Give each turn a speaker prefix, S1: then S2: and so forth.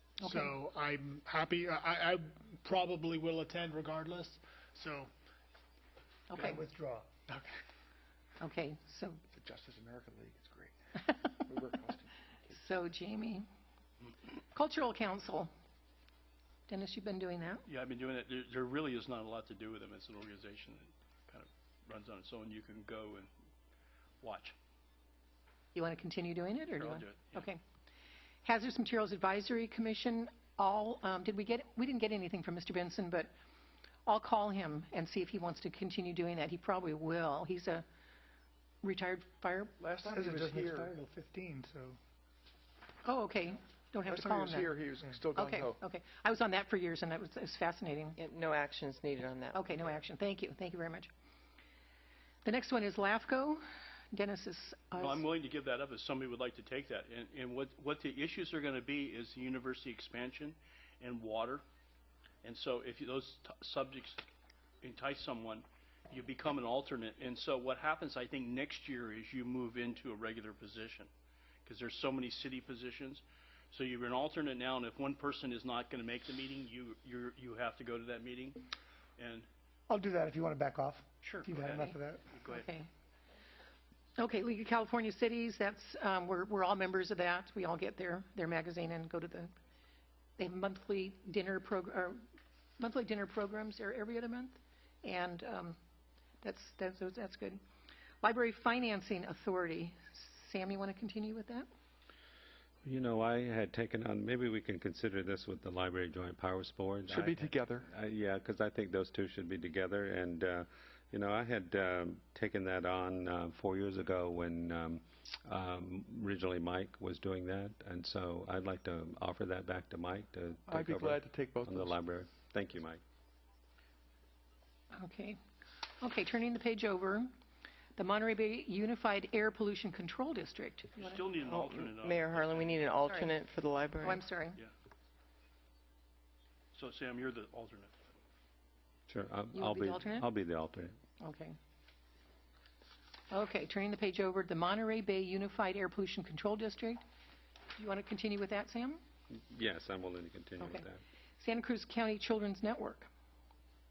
S1: So I'm happy, I- I I probably will attend regardless, so.
S2: Okay,
S3: Withdraw.
S2: okay, so,
S4: The Justice America League is great. We wear costumes.
S2: so Jamie. Cultural Council. Dennis, you've been doing that?
S5: Yeah, I've been doing it. There, there really is not a lot to do with them. It's an organization that kind of runs on its own. You can go and watch.
S2: You want to continue doing it, or do
S5: Sure,
S2: you
S5: I'll
S2: want?
S5: do it, yeah.
S2: Okay. Hazardous Materials Advisory Commission, all, um, did we get, we didn't get anything from Mr. Benson, but I'll call him and see if he wants to continue doing that. He probably will. He's a retired fire,
S4: Last time
S3: Says
S4: he
S3: it
S4: was
S3: doesn't
S4: here,
S3: expire till 15, so.
S2: oh, okay, don't have
S4: last
S2: to
S4: time he
S2: call him
S4: was
S2: then.
S4: here, he was still gung
S2: Okay,
S4: ho.
S2: okay. I was on that for years, and that was it was fascinating.
S6: Yeah, No actions needed on that.
S2: Okay, no action. Thank you. Thank you very much. The next one is LAFCO. Dennis is, uh,
S5: Well, I'm willing to give that up if somebody would like to take that. And, and what, what the issues are going to be is the university expansion and water. And so if you- those t- subjects entice someone, you become an alternate. And so what happens, I think, next year is you move into a regular position because there's so many city positions. So you're an alternate now, and if one person is not going to make the meeting, you, you're, you have to go to that meeting. And,
S3: I'll do that if you want to back off.
S5: Sure,
S3: If you've
S5: go
S3: had
S5: ahead.
S3: enough of that.
S5: go ahead.
S2: okay. Okay, League of California Cities, that's, um, we're, we're all members of that. We all get their, their magazine and go to the, they have monthly dinner prog, or monthly dinner programs are every other month. And, um, that's, that's, that's good. Library Financing Authority. Sam, you want to continue with that?
S7: You know, I had taken on, maybe we can consider this with the Library Joint Powers Board.
S4: Should be
S7: I-
S4: together.
S7: I- Yeah, because I think those two should be together, and, uh, you know, I had um, taken that on uh, four years ago when um, um, originally Mike was doing that, and so I'd like to offer that back to Mike to
S4: I'd
S7: take
S4: be
S7: over
S4: glad to take both
S7: on the
S4: those.
S7: library. Thank you, Mike.
S2: Okay. Okay, turning the page over, the Monterey Bay Unified Air Pollution Control District. You
S5: You
S2: wanna-
S5: still need an
S6: Oh,
S5: alternate on.
S6: Mayor Harlan, we need an alternate for the
S2: Oh,
S6: library.
S2: I'm sorry.
S5: So Sam, you're the alternate.
S7: Sure, I'll-
S2: You would
S7: I'll
S2: be the alternate?
S7: I'll be the alternate.
S2: Okay. Okay, turning the page over, the Monterey Bay Unified Air Pollution Control District. You want to continue with that, Sam?
S7: Yes, I'm willing to continue with
S2: Okay.
S7: that.
S2: Santa Cruz County Children's Network.